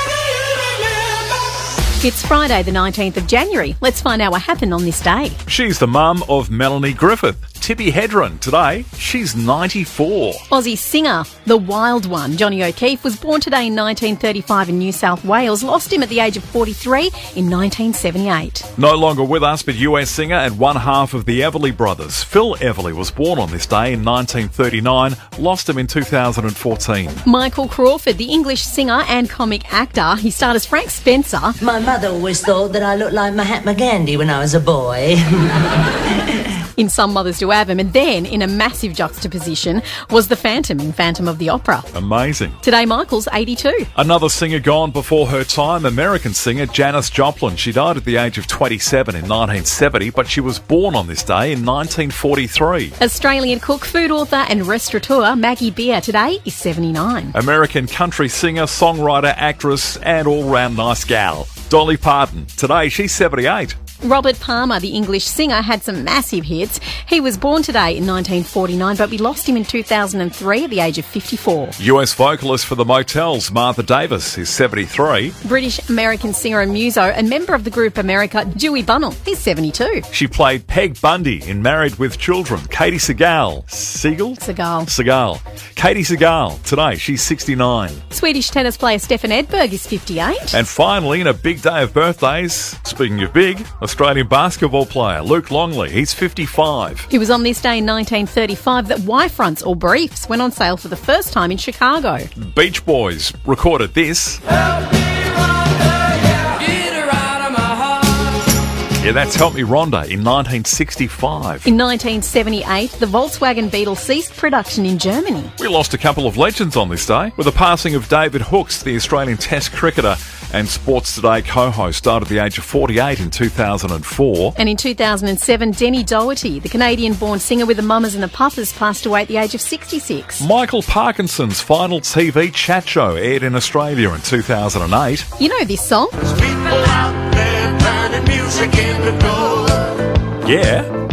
It's Friday, the 19th of January. Let's find out what happened on this day. She's the mum of Melanie Griffith. Tibby Hedron today, she's 94. Aussie singer, the wild one, Johnny O'Keefe, was born today in 1935 in New South Wales, lost him at the age of 43 in 1978. No longer with us, but US singer and one half of the Everly brothers. Phil Everly was born on this day in 1939, lost him in 2014. Michael Crawford, the English singer and comic actor, he starred as Frank Spencer. My mother always thought that I looked like Mahatma Gandhi when I was a boy. In Some Mothers Do Have 'Em, and then in a massive juxtaposition was the Phantom in Phantom of the Opera. Amazing. Today, Michael's 82. Another singer gone before her time, American singer Janis Joplin. She died at the age of 27 in 1970, but she was born on this day in 1943. Australian cook, food author, and restaurateur Maggie Beer today is 79. American country singer, songwriter, actress, and all round nice gal. Dolly Parton. Today she's 78. Robert Palmer, the English singer, had some massive hits. He was born today in 1949, but we lost him in 2003 at the age of 54. US vocalist for the Motels, Martha Davis, is 73. British American singer and muso and member of the group America, Dewey Bunnell, is 72. She played Peg Bundy in Married with Children. Katie Segal. Segal? Segal. Segal. Katie Segal. Today she's 69. Swedish tennis player Stefan Edberg is 58. And finally, in a big day of birthdays, speaking of big, Australian basketball player Luke Longley. He's 55. It was on this day in 1935 that Y fronts or briefs went on sale for the first time in Chicago. Beach Boys recorded this. Yeah, that's Help Me Rhonda in 1965. In 1978, the Volkswagen Beetle ceased production in Germany. We lost a couple of legends on this day with the passing of David Hooks, the Australian Test cricketer and Sports Today co host, died at the age of 48 in 2004. And in 2007, Denny Doherty, the Canadian born singer with the Mamas and the Puffers, passed away at the age of 66. Michael Parkinson's final TV chat show aired in Australia in 2008. You know this song? people out there turning music into gold. Yeah.